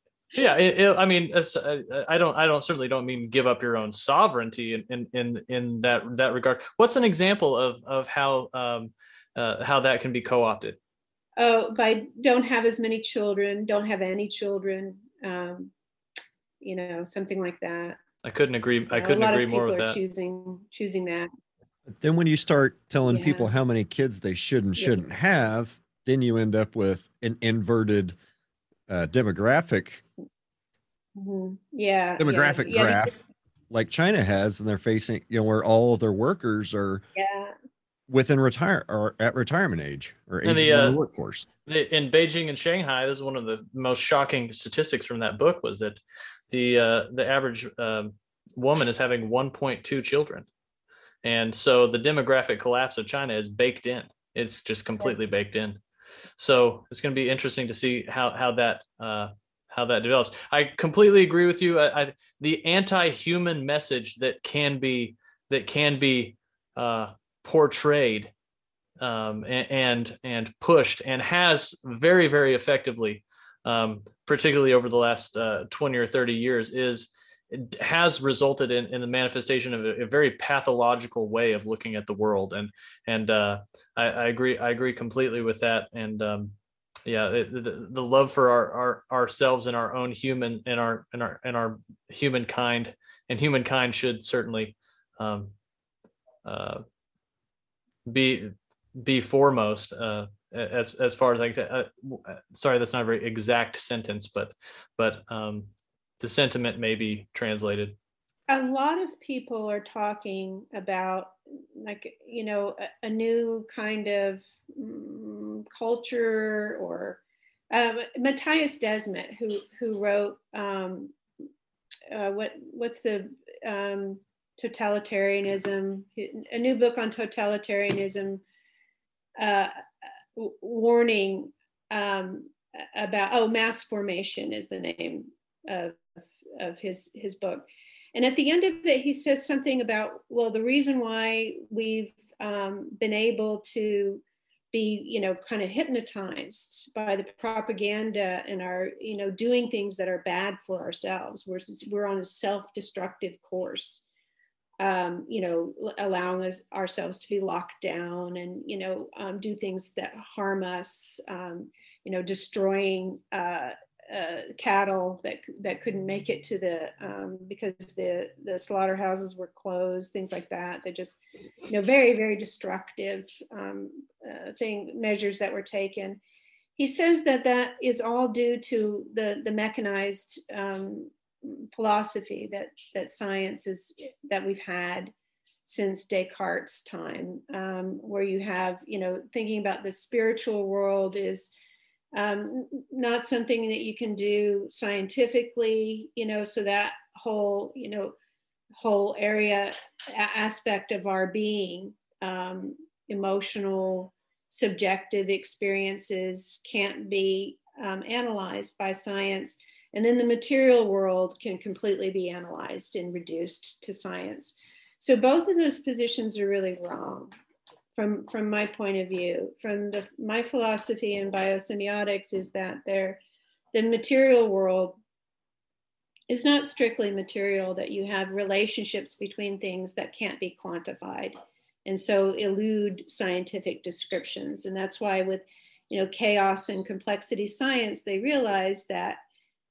Yeah, it, it, I mean, I don't, I don't certainly don't mean give up your own sovereignty in in in, in that that regard. What's an example of of how um, uh, how that can be co-opted? Oh, by don't have as many children, don't have any children, um, you know, something like that. I couldn't agree. I couldn't agree more with that. Choosing choosing that. then when you start telling yeah. people how many kids they should and shouldn't yeah. have, then you end up with an inverted uh, demographic mm-hmm. yeah demographic yeah, graph yeah. like China has, and they're facing you know where all of their workers are yeah within retire or at retirement age or age the, uh, workforce. In Beijing and Shanghai, this is one of the most shocking statistics from that book was that the uh, the average um, woman is having 1.2 children, and so the demographic collapse of China is baked in. It's just completely baked in. So it's going to be interesting to see how how that uh, how that develops. I completely agree with you. I, I, the anti-human message that can be that can be uh, portrayed um, and, and, pushed and has very very effectively, um, particularly over the last uh, twenty or thirty years, is has resulted in, in the manifestation of a, a, very pathological way of looking at the world and and uh, I, I, agree I agree completely with that and um, yeah it, the, the love for our, our ourselves and our own human and our and our and our humankind and humankind should certainly um, uh, be be foremost uh, as as far as I can. Uh, sorry, that's not a very exact sentence, but but um, the sentiment may be translated. A lot of people are talking about like you know a, a new kind of um, culture or uh, Mattias Desmet who who wrote um, uh, what what's the um, totalitarianism a new book on totalitarianism uh, warning um, about oh mass formation is the name of of his his book. And at the end of it he says something about well the reason why we've um, been able to be you know kind of hypnotized by the propaganda and are you know doing things that are bad for ourselves we're, we're on a self-destructive course um, you know, allowing us ourselves to be locked down and, you know, um, do things that harm us, um, you know, destroying uh, uh, cattle that that couldn't make it to the um, because the the slaughterhouses were closed, things like that. They're just, you know, very very destructive um, uh, thing measures that were taken. He says that that is all due to the the mechanized um, philosophy that that science is that we've had since Descartes' time, um, where you have you know thinking about the spiritual world is um, not something that you can do scientifically, you know, so that whole you know whole area aspect of our being, um, emotional, subjective experiences can't be um, analyzed by science and then the material world can completely be analyzed and reduced to science. So both of those positions are really wrong from, from my point of view. From the, my philosophy in biosemiotics is that there, the material world is not strictly material, that you have relationships between things that can't be quantified and so elude scientific descriptions. And that's why with you know chaos and complexity science, they realize that